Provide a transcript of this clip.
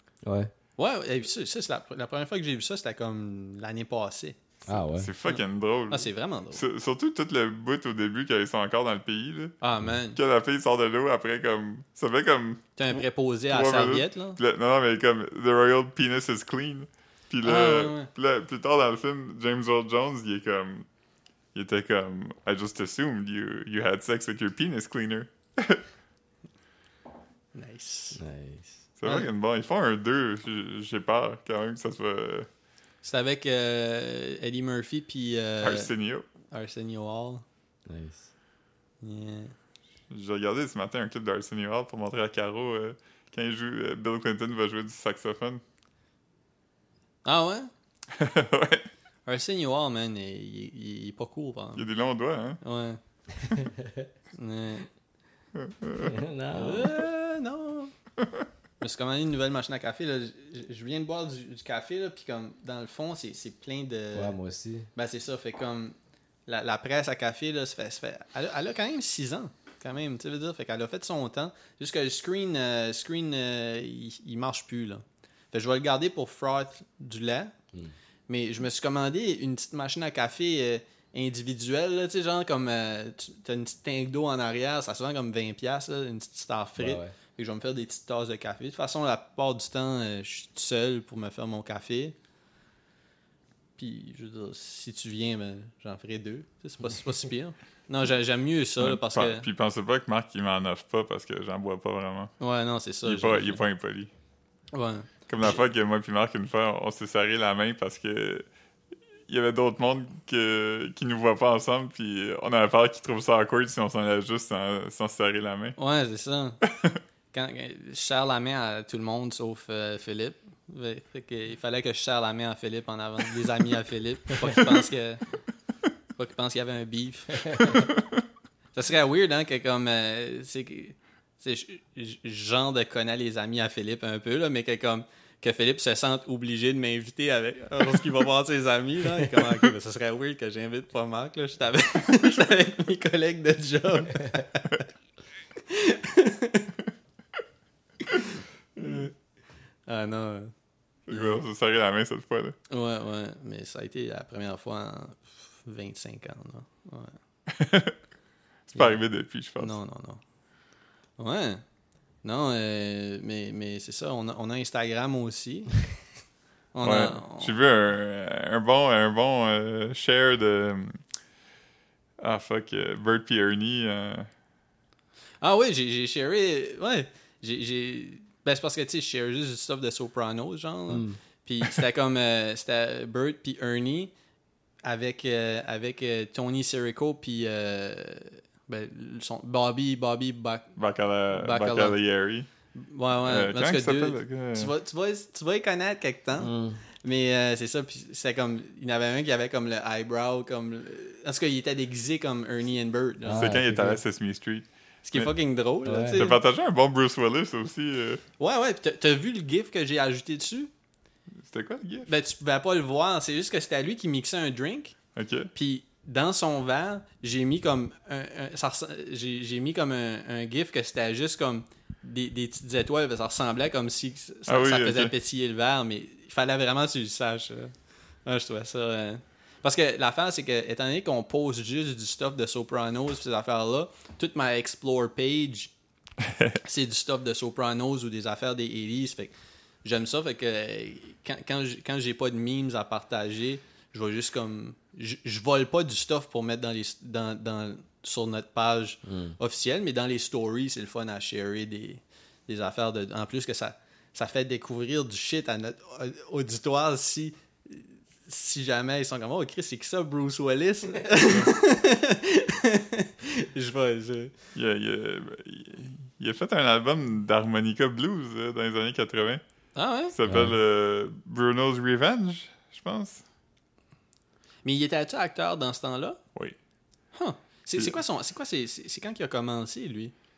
Ouais. Ouais, ouais, et puis ça, ça, c'est la, la première fois que j'ai vu ça, c'était comme l'année passée. Ah ouais. C'est fucking drôle. Ah, c'est vraiment drôle. Sur- Surtout tout le bout au début qu'ils sont encore dans le pays, là. Ah, man. Que la fille sort de l'eau après comme... Ça fait comme... T'as un préposé à la Trois minutes. serviette, là? Puis là- non, non, mais comme The Royal Penis is Clean. Puis là, Ah, ouais, ouais. puis là, plus tard dans le film, James Earl Jones, il est comme. Il était comme. I just assumed you, you had sex with your penis cleaner. Nice. Nice. C'est Ouais. vrai qu'il bon. Ils font un 2. J'ai peur quand même que ça Euh. soit C'est avec euh, Eddie Murphy puis euh, Arsenio. Arsenio Hall. Nice. Yeah. J'ai regardé ce matin un clip d'Arsenio Hall pour montrer à Caro euh, quand il joue. euh, Bill Clinton va jouer du saxophone. Ah ouais? ouais. Arsenio Hall, man, il, il- il- il est pas cool, par Il y a des longs doigts, hein. exemple. Ouais. Ouais. non. Euh, non! Je me suis commandé une nouvelle machine à café. Là. Je, je viens de boire du, du café, là, puis comme, dans le fond, c'est c'est plein de... Ouais, moi aussi. Ben, c'est ça, fait comme la, la presse à café, là, ça fait, ça fait- elle, a- elle a quand même 6 ans, quand même, tu veux dire, fait qu'elle a fait son temps. Juste que le screen, euh, screen euh, il, il marche plus, là. Fait que je vais le garder pour froth du lait, Mm. mais je me suis commandé une petite machine à café euh, individuelle, là, tu sais, genre comme, euh, tu- t'as une petite tank d'eau en arrière, ça souvent comme 20$, piastres, là, une petite star frite. Ouais, ouais. Fait que je vais me faire des petites tasses de café. De toute façon, la plupart du temps, euh, je suis tout seul pour me faire mon café. Puis, je veux dire, si tu viens, ben, j'en ferai deux. Tu sais, C'est pas, c'est pas si pire. Non, j'a- j'aime mieux ça, là, parce Pen- que... Puis pensez pas que Marc, il m'en offre pas parce que j'en bois pas vraiment. Ouais, non, c'est ça. Il est j'ai- pas, il est pas impoli. Ouais. Comme la fois que moi puis Marc, une fois, on s'est serré la main parce que il y avait d'autres mondes que, qui nous voient pas ensemble, puis on avait peur qu'ils trouvent ça awkward si on s'en allait juste sans, sans se serrer la main. Ouais, c'est ça. Quand, quand je serre la main à tout le monde, sauf euh, Philippe. Fait- fait que il fallait que je serre la main à Philippe en avant des amis à Philippe. Pas qu'il pense que... Pas qu'il pense qu'il y avait un beef. Ça serait weird, hein, que comme... euh, tu sais, que- tu sais, je- je- genre de connaît les amis à Philippe un peu, là, mais que comme... Que Philippe se sente obligé de m'inviter avec... Parce qu'il va voir ses amis, là. et Comme, ok, ben, ça serait weird que j'invite pas Marc, là. Je suis avec, je suis avec mes collègues de job. ah non... euh, Fait que On s'est serré la main cette fois-là. Ouais, ouais, mais ça a été la première fois en 25 ans. Là. Ouais. C'est pas arrivé depuis, je pense. Non, non, non. Ouais. Non, euh, mais, mais c'est ça, on a, on a Instagram aussi. On Ouais. a. on- J'ai vu un, un bon, un bon euh, share de. Ah fuck, euh, Bert puis Ernie. euh, Ah oui, j'ai j'ai sharé. Ouais. J'ai- J'ai. Ben, c'est parce que, tu sais, je share juste du stuff de Sopranos, genre. là. Puis c'était comme. euh, c'était Bert puis Ernie avec, euh, avec euh, Tony Sirico puis. euh, ben, son- Bobby, Bobby Bac- Bacala- Bacala. Bacalaieri. Ouais, ouais. Euh, en comment tout il cas, s'appelle deux- le gars? tu vas, tu, vas, tu vas y connaître quelque temps. Hmm. Mais euh, c'est ça, puis c'était comme. Il y en avait un qui avait comme le eyebrow, comme. le- En tout cas, il était déguisé comme Ernie and Bird. Ah, C'est quand il c'est était à cool. la Sesame Street. Ce qui est Mais- fucking drôle. là, Ouais. tu sais. T'as partagé un bon Bruce Willis aussi. euh, Ouais, ouais. pis t'as- T'as vu le gif que j'ai ajouté dessus? C'était quoi le gif? Ben, tu pouvais pas le voir. C'est juste que c'était à lui qui mixait un drink. Ok. Puis dans son verre, j'ai mis comme un, un- ça ressem- j'ai, j'ai mis comme un, un gif que c'était juste comme des, des petites étoiles, parce que ça ressemblait comme si ça, Ah oui, ça faisait ok. pétiller le verre, mais il fallait vraiment que tu le saches. là. Ouais, je trouvais ça. euh, Parce que l'affaire, c'est que, étant donné qu'on pose juste du stuff de Sopranos pis ces affaires-là, toute ma Explore page, c'est du stuff de Sopranos ou des affaires des 80s. Fait que j'aime ça. Fait que euh, quand, quand, j'- quand j'ai pas de memes à partager, je vais juste comme. Je, je vole pas du stuff pour mettre dans les, dans, dans- sur notre page officielle, mais dans les stories, c'est le fun à sharer des, des affaires. De, en plus, que ça, ça fait découvrir du shit à notre au- auditoire si. Si jamais ils sont comme Oh Chris, c'est qui ça, Bruce Willis? je vais. je- Il a, il a- il- il a fait un album d'harmonica blues euh, dans les années 80. Ah ouais? Ça s'appelle Ouais. euh, Bruno's Revenge, je pense. Mais il était-tu acteur dans ce temps-là? Oui. Huh. C'est Il- c'est quoi son. C'est quoi c'est c'est- c'est quand qu'il a commencé, lui?